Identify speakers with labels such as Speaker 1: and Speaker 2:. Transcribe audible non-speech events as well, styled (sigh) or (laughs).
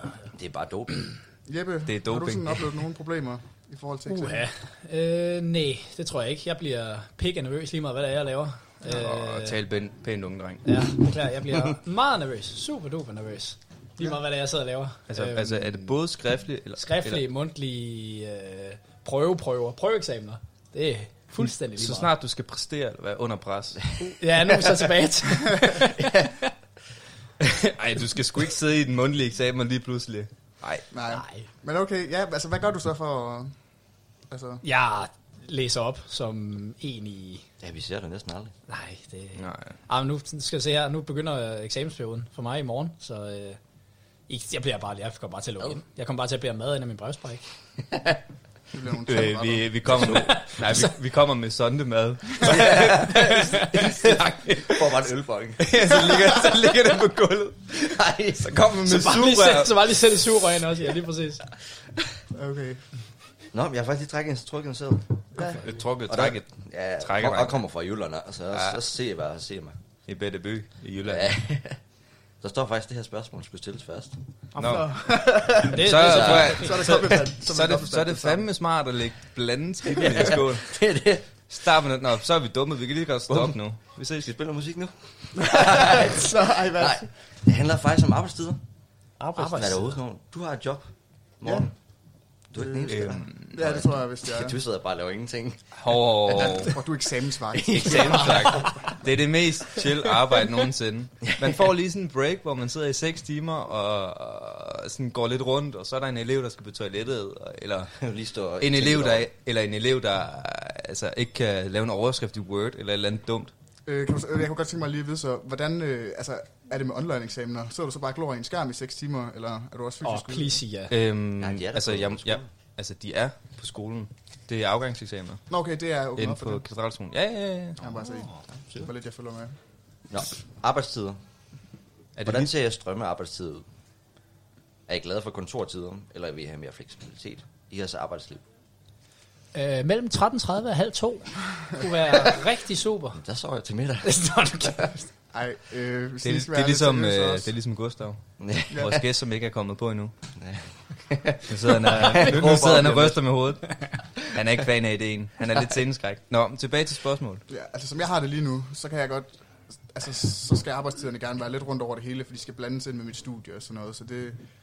Speaker 1: Det er bare doping.
Speaker 2: Jeppe,
Speaker 3: Mm, Det er
Speaker 2: har du
Speaker 3: doping.
Speaker 2: sådan oplevet nogle problemer? i forhold til eksamen?
Speaker 4: Uha. Øh, nej, det tror jeg ikke. Jeg bliver pikke nervøs lige meget, hvad det er, jeg laver.
Speaker 3: Og tale pænt, pænt unge dreng.
Speaker 4: ja, beklager. Jeg bliver meget nervøs. Super duper nervøs. Lige meget, hvad det er, jeg sidder og laver. Øhm,
Speaker 3: Altså, altså er det både skriftligt eller...
Speaker 4: skriftlige,
Speaker 3: eller-
Speaker 4: mundtlige øh, prøveprøver, prøveeksamener. Det er fuldstændig lige
Speaker 3: Så
Speaker 4: meget.
Speaker 3: snart du skal præstere eller være under pres.
Speaker 4: (laughs) Ja, nu er vi så tilbage
Speaker 3: (laughs)
Speaker 4: til.
Speaker 3: Nej, du skal sgu ikke sidde i den mundtlige eksamen og lige pludselig. Nej.
Speaker 2: Nej.
Speaker 4: Nej.
Speaker 2: Men okay, ja, altså hvad gør du så for... at- Altså,
Speaker 4: Jeg læser op som en i...
Speaker 1: Ja, vi ser det næsten aldrig.
Speaker 4: Nej, det...
Speaker 3: Nej.
Speaker 4: Ah, men nu skal jeg se her. Nu begynder øh, eksamensperioden for mig i morgen, så... Øh, ikke- jeg bliver bare, jeg kommer bare til at lukke ind. Jeg kommer bare til at bære mad ind af min brevspræk.
Speaker 2: det bliver nogle
Speaker 3: Øh,
Speaker 2: tandretter.
Speaker 3: vi, vi kommer nu. Nej, vi, (laughs) vi kommer med sondemad. (laughs)
Speaker 1: Får bare en ølbong.
Speaker 3: (laughs) så, ligger, så ligger det på gulvet.
Speaker 1: Nej,
Speaker 3: Så kommer vi med
Speaker 4: Så bare lige
Speaker 3: sugerør.
Speaker 4: sæt, så bare lige sæt i sugerøren også, ja, lige præcis.
Speaker 2: Okay.
Speaker 1: Nå, men jeg har faktisk lige trækket en trukket selv.
Speaker 3: Jeg trukket
Speaker 1: Og der-
Speaker 3: trækket
Speaker 1: Ja,
Speaker 3: Trækker
Speaker 1: trækker
Speaker 3: mig.
Speaker 1: jeg kommer fra Jylland, altså, så,
Speaker 3: Ja.
Speaker 1: ja. så ser jeg, hvad jeg ser mig.
Speaker 3: i Betteby i Jylland.
Speaker 1: Ja. (laughs) Der står faktisk, det her spørgsmål skulle stilles først.
Speaker 3: (laughs) Nå.
Speaker 4: Det, det,
Speaker 3: Så,
Speaker 4: er så,
Speaker 3: så,
Speaker 2: Så er det kobbepand.
Speaker 3: så, er det, så er det fandme smart at lægge blandet skidt i en skål.
Speaker 1: Det er det.
Speaker 3: Start med den. Nå, så er vi dumme. Vi kan lige godt stoppe nu.
Speaker 1: Vi ses. Skal vi spille noget musik nu?
Speaker 2: Så, ej, hvad?
Speaker 1: Nej, det handler faktisk om arbejdstider. Hvad er
Speaker 4: arbejds.
Speaker 1: der overhovedet nogen? Du har et job. Morgen. Du er ikke den eneste. der.
Speaker 3: Øhm,
Speaker 2: Ja, det tror jeg, hvis det er.
Speaker 1: (laughs) Du sidder bare og laver ingenting.
Speaker 3: hår,
Speaker 2: (laughs) Og du er
Speaker 3: (laughs)
Speaker 1: (laughs)
Speaker 2: eksamensvagt.
Speaker 3: eksamensvagt. Det er det mest chill arbejde
Speaker 1: (laughs)
Speaker 3: nogensinde. Man får lige sådan en break, hvor man sidder i 6 timer og, og sådan går lidt rundt, og så er der en elev, der skal på toilettet, og- eller
Speaker 1: Du lige står og
Speaker 3: en
Speaker 1: tænker
Speaker 3: elev, der,
Speaker 1: over-
Speaker 3: eller en elev, der altså, ikke kan lave en overskrift i Word, eller et eller andet dumt.
Speaker 2: Øh, kan du, så- øh, jeg kunne godt tænke mig lige at vide, så hvordan øh, altså, er det med online-eksamener? Sidder du så bare og glor i en skærm i 6 timer, eller er du også
Speaker 4: Åh,
Speaker 2: fysisk? ude?
Speaker 4: please sig ja.
Speaker 3: Øhm,
Speaker 1: Nej, de er da
Speaker 3: altså,
Speaker 1: på
Speaker 3: jeg, jeg,
Speaker 1: skolen.
Speaker 3: altså, de er på skolen. Det er afgangseksamener
Speaker 2: Nå, okay, det er åbnet
Speaker 3: inde
Speaker 2: op for
Speaker 3: på
Speaker 2: det.
Speaker 3: katedralskolen. Ja, ja, ja.
Speaker 2: Jeg bare se. Det var lidt, jeg følger med.
Speaker 1: Nå, arbejdstider.
Speaker 3: Er det
Speaker 1: Hvordan
Speaker 3: vildt?
Speaker 1: ser jeg strømme arbejdstid ud? Er I glade for kontortider, eller vil I have mere fleksibilitet i jeres arbejdsliv?
Speaker 4: Øh, mellem 13.30 og halv to kunne være rigtig super.
Speaker 1: Der sover jeg til middag.
Speaker 4: (laughs) Nå, du kan-
Speaker 2: Ej, øh, hvis
Speaker 3: det,
Speaker 2: I
Speaker 3: er,
Speaker 2: skal
Speaker 3: det,
Speaker 2: være
Speaker 3: er ligesom, øh,
Speaker 2: lidt seriøse
Speaker 3: det
Speaker 2: også.
Speaker 3: er ligesom Gustav,
Speaker 1: Nej.
Speaker 3: vores gæst, som ikke er kommet på endnu.
Speaker 1: Ja.
Speaker 3: (laughs) Nu
Speaker 4: (laughs)
Speaker 3: sidder han, og- nu, nu
Speaker 1: Råber
Speaker 3: sidder han og
Speaker 1: op,
Speaker 3: ryster med hovedet. Han er ikke fan af ideen. Han er lidt tændeskræk. Nå, men tilbage til spørgsmålet.
Speaker 2: Ja, altså som jeg har det lige nu, så kan jeg godt... Altså, så skal arbejdstiderne gerne være lidt rundt over det hele, for de skal blandes ind med mit studie og sådan noget. Så det...